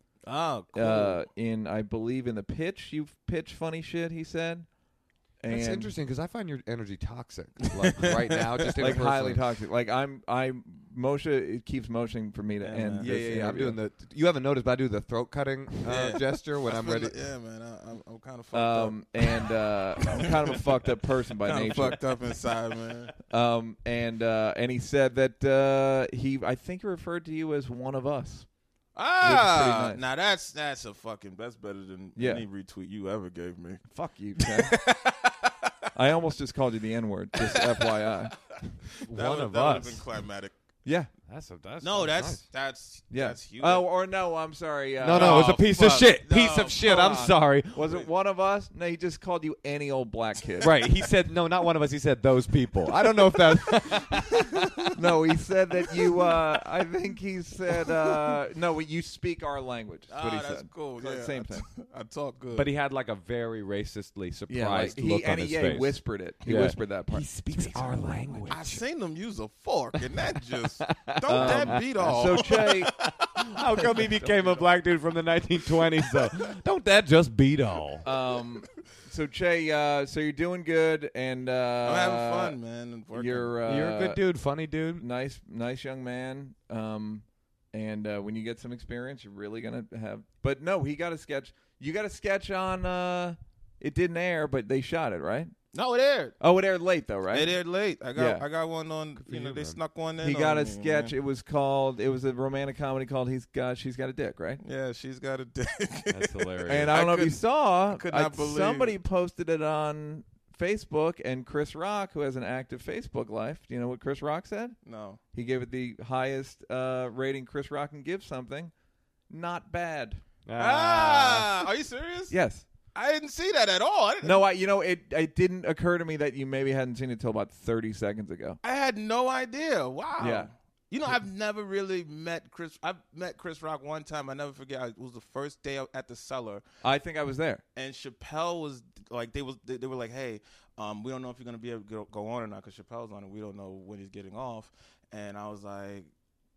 Oh, cool. Uh, in I believe in the pitch, you pitch funny shit. He said. That's And, interesting because I find your energy toxic. Like right now, just in Like person. highly toxic. Like I'm, I'm Moshe. It keeps motioning for me to Yeah, end. man. Yeah, this yeah, yeah. I'm interview. doing the. You haven't noticed, but I do the throat cutting uh, Yeah. gesture when I I'm feel ready. like- yeah, man, I, I'm, I'm kind of fucked Um, and uh, I'm kind of a fucked up person up. by Kind nature. of fucked up inside, man. Um, and uh, and he said that uh, he, I think, he referred to you as one of us. Ah, nice. now that's that's a fucking that's better than Yeah. any retweet you ever gave me. Fuck you, Ted. I almost just called you the N word, just FYI. That One of would- that would have us. been climatic. Yeah, That's a that's No, that's nice. that's that's Yeah. that's huge. Oh, or no, I'm sorry. Uh, no, no, it was a oh, piece of fuck. shit. No, piece of shit. come I'm on. sorry. Was it one of us? No, he just called you any old black kid. right. He said no, not one of us. He said those people. I don't know if that. No, he said that you. Uh, I think he said uh, no. You speak our language. Is Ah, what he that's said. cool. So it's Yeah, same I- thing. I talk good. but he had like a very racistly surprised Yeah, like, look he on and his he yeah, face. whispered it. He Yeah. whispered that part. speaks our language. I seen him use a fork, and that just don't that beat all. Um, So Che, How come he became a black dude from the 1920s? Though, don't that just beat all? um, so Che, uh, so you're doing good, and uh, I'm having fun, man. and working. You're uh, You're a good dude, funny dude. Nice, nice young man. Um, and uh, when you get some experience, you're really gonna have. But no, he got a sketch. You got a sketch on. Uh, it didn't air, but they shot it, right? no, it aired. Oh, it aired late though, right? It aired late. I got Yeah. I got one on. You know, you, they man. snuck one in. He got on a me, sketch. man. It was called. It was a romantic comedy called "He's Got She's Got a Dick," right? Yeah, she's got a dick. That's hilarious. And I don't I know if you couldn't- saw. could not believe somebody posted it on Facebook, and Chris Rock, who has an active Facebook life, do you know what Chris Rock said? no, He gave it the highest uh, rating Chris Rock can give something. Not bad. ah, are you serious? Yes. I didn't see that at all. I, didn't, No, I. You know, it. It didn't occur to me that you maybe hadn't seen it till about thirty seconds ago. I had no idea. Wow. Yeah. You know, I've never really met Chris. I've met Chris Rock one time. I never forget. I- It was the first day at the cellar, I think I was there. and Chappelle was like, they was they, they were like, hey, um, we don't know if you're gonna be able to go, go on or not because Chappelle's on it. We don't know when he's getting off. And I was like,